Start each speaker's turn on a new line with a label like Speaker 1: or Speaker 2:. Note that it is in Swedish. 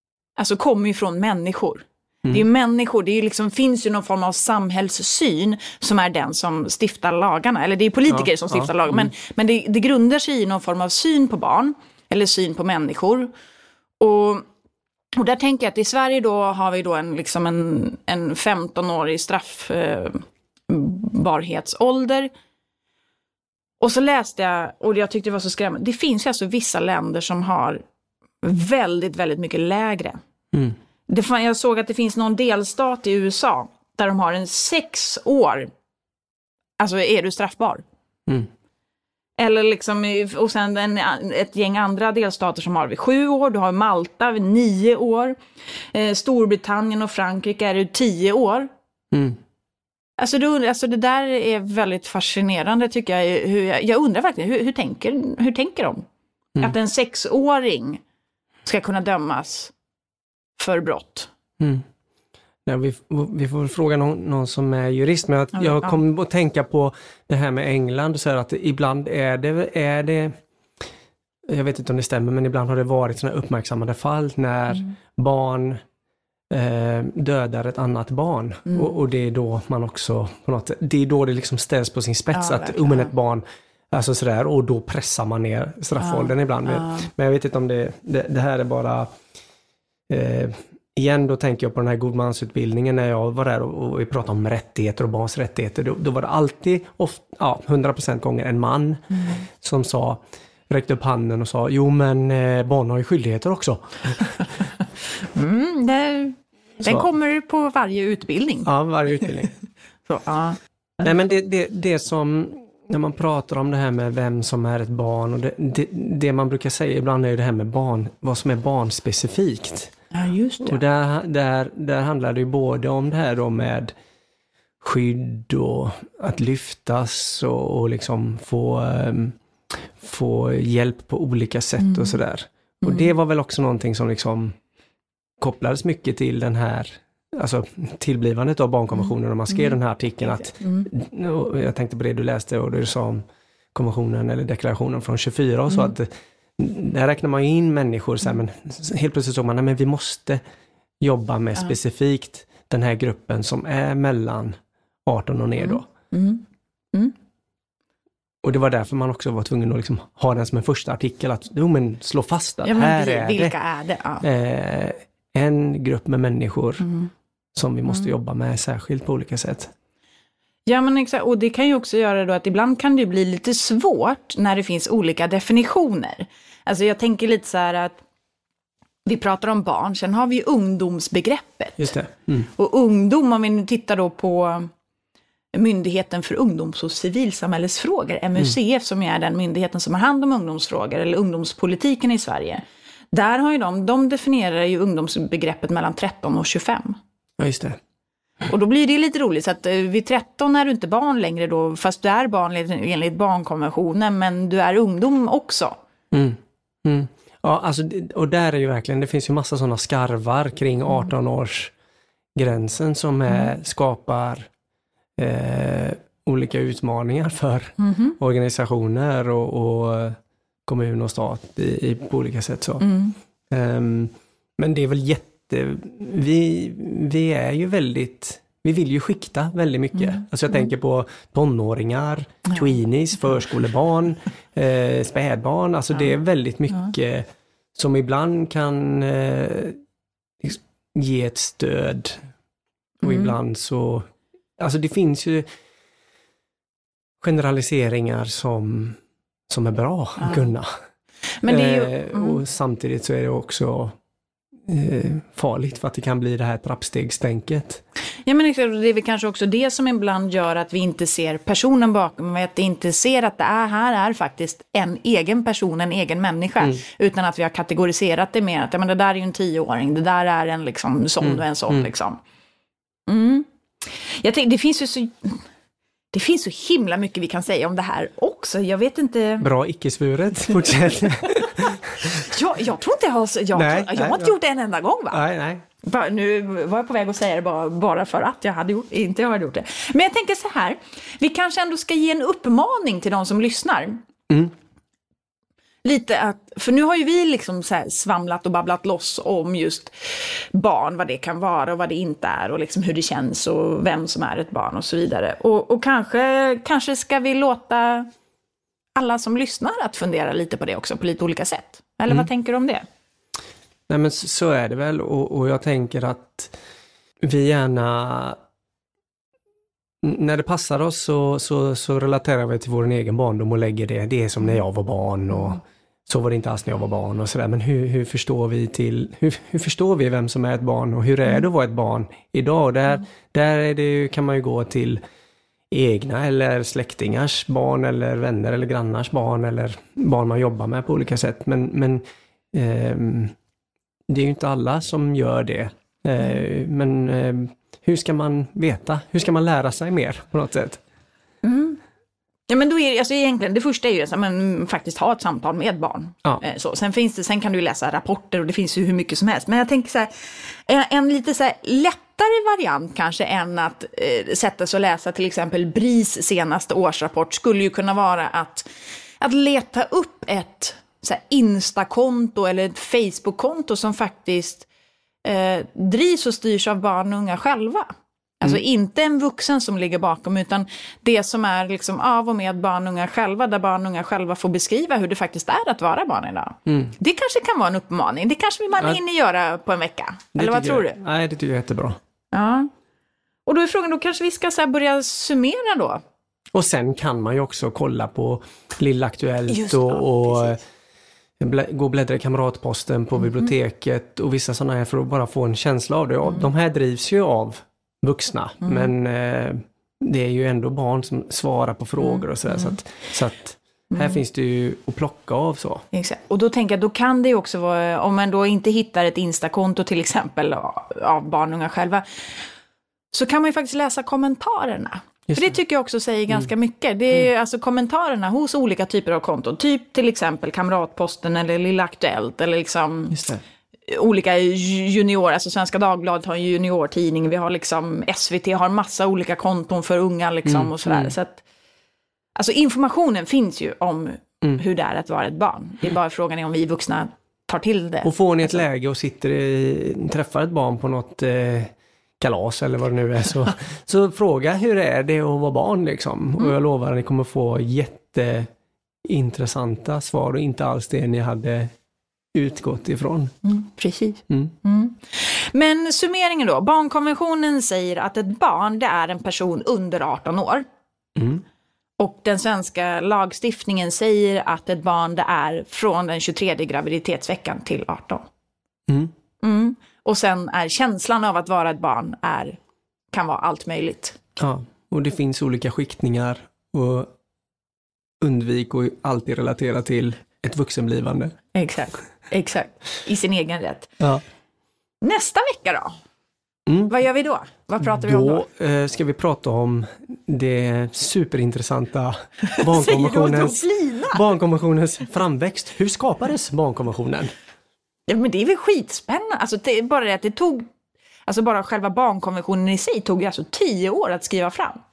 Speaker 1: alltså kommer ju från människor. Mm. Det är ju människor, det är liksom, finns ju någon form av samhällssyn som är den som stiftar lagarna. Eller det är politiker ja, som stiftar ja, lagar, mm. men, men det, det grundar sig i någon form av syn på barn, eller syn på människor. Och, och där tänker jag att i Sverige då har vi då en, liksom en, en 15-årig straffbarhetsålder. Eh, och så läste jag, och jag tyckte det var så skrämmande, det finns ju alltså vissa länder som har väldigt, väldigt mycket lägre. Mm. Det, jag såg att det finns någon delstat i USA där de har en sex år, alltså är du straffbar. Mm. Eller liksom, och sen en, ett gäng andra delstater som har vid sju år, du har Malta vid nio år, eh, Storbritannien och Frankrike är det tio år. Mm. Alltså, det, alltså det där är väldigt fascinerande tycker jag. Hur, jag undrar verkligen, hur, hur, tänker, hur tänker de? Mm. Att en sexåring ska kunna dömas för brott. Mm.
Speaker 2: Ja, vi, vi får fråga någon, någon som är jurist, men jag, jag kom att tänka på det här med England, så att ibland är det, är det jag vet inte om det stämmer, men ibland har det varit sådana uppmärksammade fall när mm. barn eh, dödar ett annat barn. Mm. Och, och, det är då man också, på något, det är då det liksom ställs på sin spets ja, att um, ett barn Alltså sådär, och då pressar man ner straffåldern ja, ibland. Ja. Men jag vet inte om det, det, det här är bara eh, igen då tänker jag på den här godmansutbildningen när jag var där och, och vi pratade om rättigheter och barns rättigheter. Då, då var det alltid, ofta, ja, 100% gånger en man mm. som sa, räckte upp handen och sa, jo men eh, barn har ju skyldigheter också.
Speaker 1: mm, det, den kommer på varje utbildning.
Speaker 2: Ja, varje utbildning. Så, ja. Nej men det, det, det som när man pratar om det här med vem som är ett barn och det, det, det, man brukar säga ibland är det här med barn, vad som är barnspecifikt.
Speaker 1: Ja, just det.
Speaker 2: Och där, där, där handlar det ju både om det här då med skydd och att lyftas och, och liksom få, um, få hjälp på olika sätt mm. och sådär. Och mm. det var väl också någonting som liksom kopplades mycket till den här alltså tillblivandet av barnkonventionen och man skrev den här artikeln att,
Speaker 1: Mm.
Speaker 2: jag tänkte på det du läste och du sa om konventionen eller deklarationen från 24 och så att där räknar man ju in människor så här, men helt plötsligt såg man, men vi måste jobba med specifikt den här gruppen som är mellan 18 och ner då.
Speaker 1: Mm. Mm.
Speaker 2: Och det var därför man också var tvungen att liksom ha den som en första artikel, att jo, men slå fast att
Speaker 1: Ja,
Speaker 2: här
Speaker 1: vi-
Speaker 2: är
Speaker 1: vilka
Speaker 2: det
Speaker 1: är det? Ja.
Speaker 2: eh, en grupp med människor
Speaker 1: Mm.
Speaker 2: som vi måste jobba med särskilt på olika sätt.
Speaker 1: Ja, men exakt. Och det kan ju också göra då att ibland kan det bli lite svårt när det finns olika definitioner. Alltså jag tänker lite så här att vi pratar om barn, sen har vi ju ungdomsbegreppet.
Speaker 2: Just det. Mm.
Speaker 1: Och ungdom, om vi nu tittar då på Myndigheten för ungdoms och civilsamhällesfrågor, MUCF, som ju är den myndigheten som har hand om ungdomsfrågor, eller ungdomspolitiken i Sverige. Där har ju de, de definierar ju ungdomsbegreppet mellan 13 och 25.
Speaker 2: Ja, just det.
Speaker 1: Och då blir det lite roligt, så att eh, vid 13 är du inte barn längre då, fast du är barn enligt barnkonventionen, men du är ungdom också.
Speaker 2: Mm. Mm. Ja, alltså, och där är ju verkligen, det finns ju massa sådana skarvar kring 18-årsgränsen som är, skapar eh, olika utmaningar för organisationer och, och kommun och stat i, i, på olika sätt. Så.
Speaker 1: Mm.
Speaker 2: Ehm, men det är väl jätte... Vi, vi är ju väldigt... Vi vill ju skikta väldigt mycket. Alltså jag tänker på tonåringar, tweenies, förskolebarn, eh, spädbarn. Alltså det är väldigt mycket som ibland kan eh, liksom ge ett stöd. Och ibland så... Alltså det finns ju generaliseringar som, som är bra att kunna.
Speaker 1: Men ju,
Speaker 2: Eh,
Speaker 1: mm.
Speaker 2: Och samtidigt så är det också eh, farligt för att det kan bli det här trappstegstänket.
Speaker 1: ja, men exakt, det är väl kanske också det som ibland gör att vi inte ser personen bakom, att vi inte ser att det är, här är faktiskt en egen person, en egen människa, utan att vi har kategoriserat det med att ja, men det där är ju en tioåring, det där är en liksom, sån och en sån. Liksom. Mm. Jag tänkte, det finns ju så... Det finns så himla mycket vi kan säga om det här också. Jag vet inte...
Speaker 2: Bra icke-svuret, fortsätt.
Speaker 1: Jag, jag tror inte jag har... Jag,
Speaker 2: Nej,
Speaker 1: jag
Speaker 2: nej,
Speaker 1: har inte gjort det en enda gång va?
Speaker 2: nej, nej.
Speaker 1: Bara, nu var jag på väg att säga det bara, bara för att jag hade gjort, inte jag hade gjort det. Men jag tänker så här, vi kanske ändå ska ge en uppmaning till de som lyssnar.
Speaker 2: Mm.
Speaker 1: Lite att, för nu har ju vi liksom svamlat och babblat loss om just barn, vad det kan vara och vad det inte är och liksom hur det känns och vem som är ett barn och så vidare. Och, och kanske, kanske ska vi låta alla som lyssnar att fundera lite på det också på lite olika sätt. Eller vad tänker du om det?
Speaker 2: Nej men så- är det väl och, och jag tänker att vi gärna när det passar oss så, så, så relaterar vi till vår egen barndom och lägger det, det är som när jag var barn och så var det inte alls när jag var barn och sådär. Men hur, hur förstår vi till, hur, hur förstår vi vem som är ett barn och hur är det att vara ett barn idag? Och där, där är det, ju- kan man ju gå till egna eller släktingars barn eller vänner eller grannars barn eller barn man jobbar med på olika sätt. Men, men ehm, det är ju inte alla som gör det. Eh, men ehm, hur ska man veta? Hur ska man lära sig mer på något sätt?
Speaker 1: Ja, men då är det, alltså egentligen, det första är ju att men, faktiskt ha ett samtal med barn.
Speaker 2: Ja.
Speaker 1: Eh, Så. Sen, finns det, sen kan du läsa rapporter och det finns ju hur mycket som helst. Men jag tänker så här, en, en lite så här lättare variant kanske än att eh, sätta sig och läsa till exempel BRIS senaste årsrapport skulle ju kunna vara att, att leta upp ett så här, Insta-konto eller ett Facebook-konto som faktiskt eh, drivs och styrs av barn och unga själva. Alltså inte en vuxen som ligger bakom, utan det som är liksom av och med barn och unga själva, där barn och unga själva får beskriva hur det faktiskt är att vara barn idag. Det kanske kan vara en uppmaning, det kanske man
Speaker 2: Ja.
Speaker 1: hinner göra på en vecka.
Speaker 2: Det
Speaker 1: Eller vad tror
Speaker 2: jag,
Speaker 1: du?
Speaker 2: Nej, det tycker jag är jättebra.
Speaker 1: Ja. Och då är frågan, då kanske vi ska så börja summera då?
Speaker 2: Och sen kan man ju också kolla på Lilla Aktuellt
Speaker 1: Just
Speaker 2: och, och gå och bläddra i Kamratposten på biblioteket och vissa sådana här för att bara få en känsla av det. Ja, De här drivs ju av vuxna men eh, det är ju ändå barn som svarar på frågor och sådär. Så att, så att här finns det ju att plocka av så.
Speaker 1: Exakt. Och då tänker jag, då kan det ju också vara, om man då inte hittar ett Instakonto till exempel av barn och unga själva, så kan man ju faktiskt läsa kommentarerna.
Speaker 2: Just
Speaker 1: För det tycker jag också säger ganska mycket. Det är alltså kommentarerna hos olika typer av konton. Typ till exempel Kamratposten eller Lilla Aktuellt eller liksom. Olika junior, alltså Svenska Dagbladet har en juniortidning, vi har liksom SVT har massa olika konton för unga liksom
Speaker 2: Mm,
Speaker 1: och sådär.
Speaker 2: mm.
Speaker 1: Så att, alltså informationen finns ju om
Speaker 2: Mm.
Speaker 1: hur det är att vara ett barn. Det är bara frågan är om vi vuxna tar till det.
Speaker 2: Och får ni ett läge och sitter i, träffar ett barn på något eh, kalas eller vad det nu är så, så fråga hur är det att vara barn liksom. Och jag lovar att ni kommer få jätteintressanta svar och inte alls det ni hade utgått ifrån.
Speaker 1: Mm, precis.
Speaker 2: Mm.
Speaker 1: Mm. Men summeringen då, barnkonventionen säger att ett barn det är en person under 18 år.
Speaker 2: Mm.
Speaker 1: Och den svenska lagstiftningen säger att ett barn det är från den 23 graviditetsveckan till 18.
Speaker 2: Mm.
Speaker 1: Mm. Och sen är känslan av att vara ett barn är, kan vara allt möjligt.
Speaker 2: Ja, och det finns olika skiktningar och undvik att alltid relatera till ett vuxenblivande.
Speaker 1: Exakt, exakt. I sin egen rätt.
Speaker 2: Ja.
Speaker 1: Nästa vecka då?
Speaker 2: Mm.
Speaker 1: Vad gör vi då? Vad pratar vi om då?
Speaker 2: Då eh, ska vi prata om det superintressanta barnkonventionens, barnkonventionens framväxt. Hur skapades barnkonventionen?
Speaker 1: Ja, men det är väl skitspännande. Alltså, det är bara det att det tog, alltså bara själva barnkonventionen i sig tog alltså tio år att skriva fram.